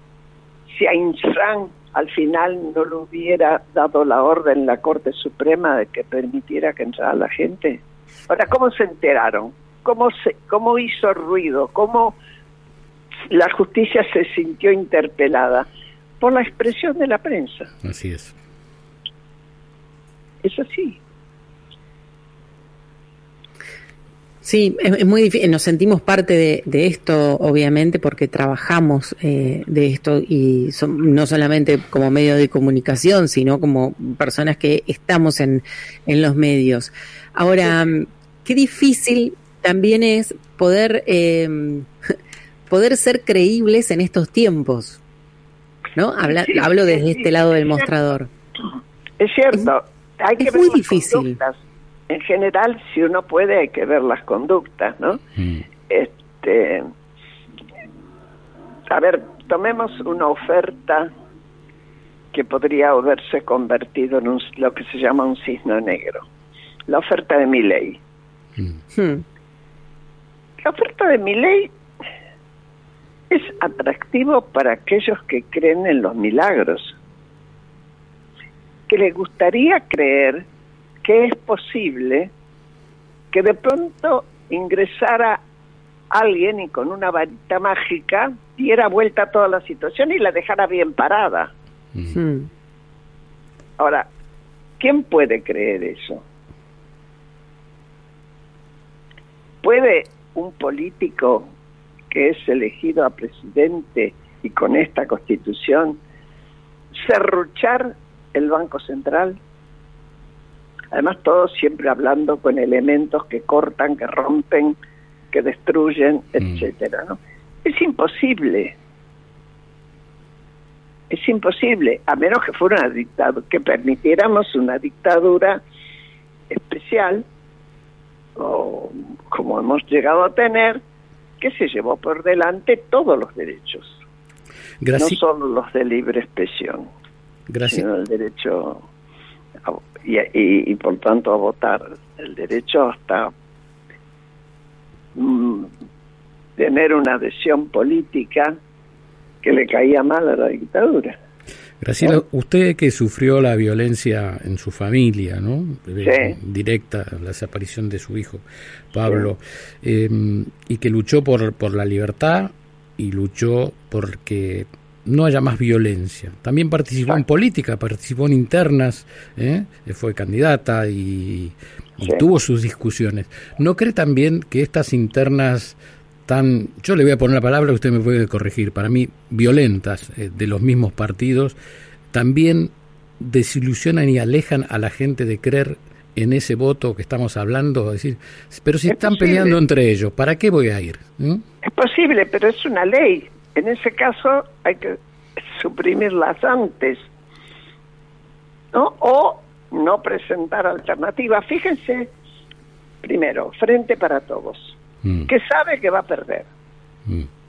si a Insran al final no le hubiera dado la orden la Corte Suprema de que permitiera que entrara la gente? Ahora, ¿cómo se enteraron? ¿Cómo, cómo hizo ruido? ¿Cómo la justicia se sintió interpelada? Por la expresión de la prensa. Así es. Es así. Sí, es, muy difícil. Nos sentimos parte de, esto, obviamente, porque trabajamos eh, de esto y no solamente como medio de comunicación, sino como personas que estamos en, en los medios. Ahora, qué difícil también es poder eh, poder ser creíbles en estos tiempos, ¿no? hablo desde este lado del mostrador. Es cierto. Hay que muy difícil en general, si uno puede, hay que ver las conductas, ¿no? Mm. Este, a ver, tomemos una oferta que podría haberse convertido en lo que se llama un cisno negro. La oferta de mi ley. Mm. Hmm. La oferta de mi ley es atractivo para aquellos que creen en los milagros, que les gustaría creer que es posible que de pronto ingresara alguien y con una varita mágica diera vuelta a toda la situación y la dejara bien parada. Hmm. Ahora, ¿quién puede creer eso? ¿Puede un político que es elegido a presidente y con esta constitución serruchar el Banco Central? Además, todos siempre hablando con elementos que cortan, que rompen, que destruyen, Mm. etcétera, ¿no? Es imposible. Es imposible, a menos que fuera una dictadura, que permitiéramos una dictadura especial, o como hemos llegado a tener, que se llevó por delante todos los derechos, no solo los de libre expresión, sino el derecho y, por tanto a votar, el derecho hasta mm, tener una adhesión política que le caía mal a la dictadura. Graciela, usted que sufrió la violencia en su familia, ¿no? Directa, la desaparición de su hijo, Pablo, eh, y que luchó por, por la libertad y luchó porque no haya más violencia. También participó en política, participó en internas, ¿eh? fue candidata y, tuvo sus discusiones. ¿No cree también que estas internas tan, yo le voy a poner la palabra, usted me puede corregir, para mí violentas eh, de los mismos partidos, también desilusionan y alejan a la gente de creer en ese voto que estamos hablando, decir, pero si están peleando entre ellos, ¿para qué voy a ir? ¿Mm? Es posible, pero es una ley. En ese caso hay que suprimirlas antes, ¿no? O no presentar alternativas. Fíjense, primero, Frente para Todos, Mm. que sabe que va a perder, Mm.